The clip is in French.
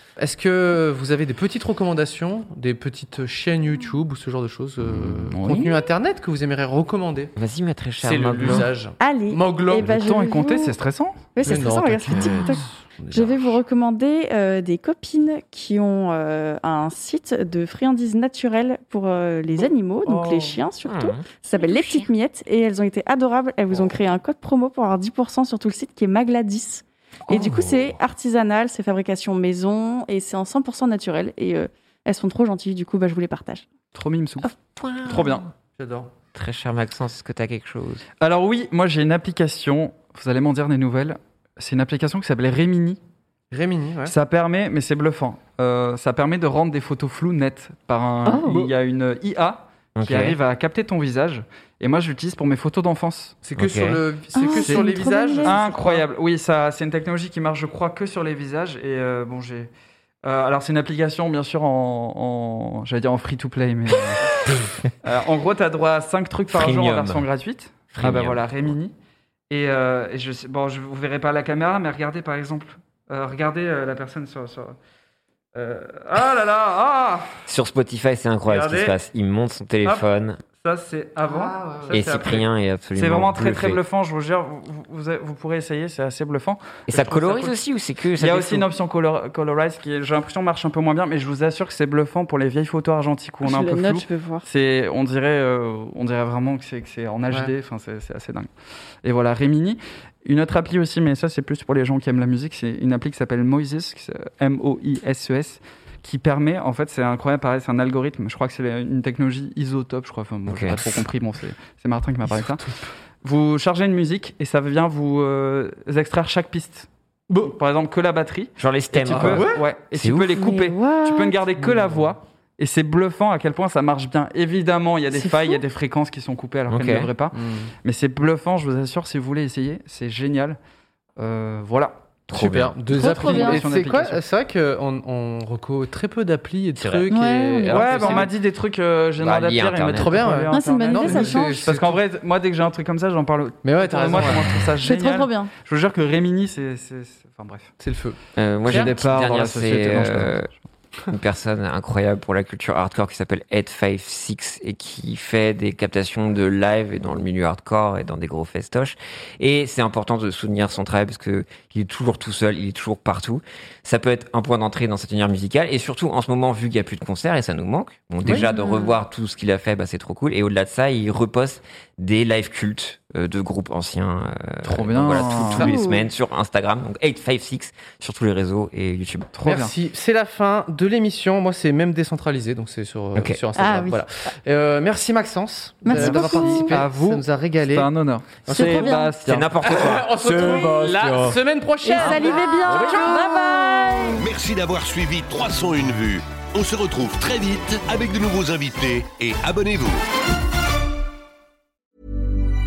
Est-ce que vous avez des petites recommandations, des petites chaînes YouTube ou ce genre de choses, euh, Mm, oui. contenu internet que vous aimeriez recommander Vas-y, ma très chère C'est le- Maglo. l'usage. Allez. Moglo, eh ben, Le je temps vais est compté, vous- c'est stressant. Oui, c'est Mais stressant, non, regarde, c'est t'inquiète. TikTok. Je vais vous recommander euh, des copines qui ont euh, un site de friandises naturelles pour euh, les animaux, donc Oh. les chiens surtout. Hmm. Ah, Ça s'appelle Les Petites Miettes et elles ont été adorables. Elles Oh. vous ont créé un code promo pour avoir 10% sur tout le site qui est Magladis. Et du coup, Oh. c'est artisanal, c'est fabrication maison et c'est en 100% naturel. Et euh, elles sont trop gentilles, du coup, bah, je vous les partage. Trop mime sous. point. Trop bien. J'adore. Très cher Maxence, est-ce que t'as quelque chose Alors oui, moi j'ai une application, vous allez m'en dire des nouvelles. C'est une application qui s'appelle Remini. Rémini, ouais. Ça permet, mais c'est bluffant, euh, ça permet de rendre des photos floues nettes. Par un, Oh. Il y a une IA Ok. qui arrive à capter ton visage. Et moi je l'utilise pour mes photos d'enfance. C'est que Ok. sur le, c'est Ah, que c'est sur les trop visages. mignon. Incroyable. Oui, ça, c'est une technologie qui marche, je crois, que sur les visages. Et euh, bon, j'ai. euh, alors, c'est une application, bien sûr, en. en- J'allais dire en free to play, mais. euh, euh, en gros, t'as droit à 5 trucs par jour en Freemium. version gratuite. Ah, bah Freemium. voilà, Remini. Et, euh, et je sais- bon, je vous verrez pas à la caméra, mais regardez par exemple. Euh, regardez euh, la personne sur. sur- euh, ah là là Ah Sur Spotify, c'est incroyable ce qui se Regardez. passe. Il monte son téléphone Ça, c'est avant. Ça, et c'est après. Cyprien est absolument. C'est vraiment très très bluffé. bluffant, je vous jure. Vous, vous- vous pourrez essayer, c'est assez bluffant. Et ça Je trouve ça colorise cool. aussi ou c'est que ça Il y a fait aussi tout une option color- Colorize qui, est- j'ai l'impression, marche un peu moins bien, mais je vous assure que c'est bluffant pour les vieilles photos argentiques où on est je un peu le note, flou. je peux voir. C'est, on dirait, euh, on dirait vraiment que c'est, que c'est en HD. Enfin, c'est, c'est assez dingue. Et voilà, Remini. Une autre appli aussi, mais ça c'est plus pour les gens qui aiment la musique. C'est une appli qui s'appelle Moises, qui s'appelle M-O-I-S-E-S, E qui permet, en fait, c'est incroyable, pareil, c'est un algorithme. Je crois que c'est une technologie isotope, je crois. Enfin, bon, j'ai Ok. pas trop compris. Bon, c'est, c'est Martin qui m'a parlé de ça. Vous chargez une musique et ça vient vous euh, extraire chaque piste. Par exemple, que la batterie. Genre les Et stems. tu quoi. peux, ouais, et C'est tu peux ouf. les couper. Mais what Tu peux ne garder que la voix. Et c'est bluffant à quel point ça marche bien. Évidemment, il y a des C'est failles, il y a fou. des fréquences qui sont coupées alors Ok. qu'elles ne devraient pas. Hmm. Mais c'est bluffant, je vous assure, si vous voulez essayer, c'est génial. Euh, voilà. Trop Super, bien. deux Trop, applis. trop bien. Et c'est quoi Application. C'est vrai qu'on on reco très peu d'applis et de C'est vrai. trucs. Ouais, et... ouais. alors ouais, que bah, on c'est- m'a dit des trucs euh, j'ai Bah, mal à lié dire. à et ils m'ont Internet. dit, Trop bien, lié ouais. à Ah, c'est une bonne Internet. idée, ça mais c'est- change. c'est- Parce qu'en vrai, moi, dès que j'ai un truc comme ça, j'en parle. Euh, Mais ouais, t'as Moi, raison. je ouais. trouve ça C'est trop génial. trop bien. Je vous jure que Rémini, c'est. c'est- c'est- Enfin bref. C'est le feu. Euh, moi j'ai J'ai une des petite parts dans la dernière, société. c'est Non, je plaisante. euh, une personne incroyable pour la culture hardcore qui s'appelle Ed56 et qui fait des captations de live et dans le milieu hardcore et dans des gros festoches. Et c'est important de soutenir son travail parce que il est toujours tout seul, il est toujours partout. Ça peut être un point d'entrée dans cette univers musicale et surtout en ce moment vu qu'il n'y a plus de concerts et ça nous manque. Bon déjà de revoir tout ce qu'il a fait, bah, c'est trop cool. Et au-delà de ça, il reposte des live cultes euh, de groupes anciens. euh, Trop donc bien. Voilà, tout- tous Ouh. les semaines sur Instagram, donc 856 sur tous les réseaux et YouTube. Trop bien. merci. C'est la fin de l'émission. Moi, c'est même décentralisé, donc c'est sur, euh, Ok. sur Instagram. Ah oui. Voilà. Euh, merci Maxence Merci euh, d'avoir beaucoup. participé. À vous. Ça nous a régalé. C'est un honneur. C'est trop bien. C'est n'importe quoi. On se retrouve la semaine Et prochaine. salivez bien. Bye bye. Merci d'avoir suivi 301 vues. On se retrouve très vite avec de nouveaux invités et abonnez-vous.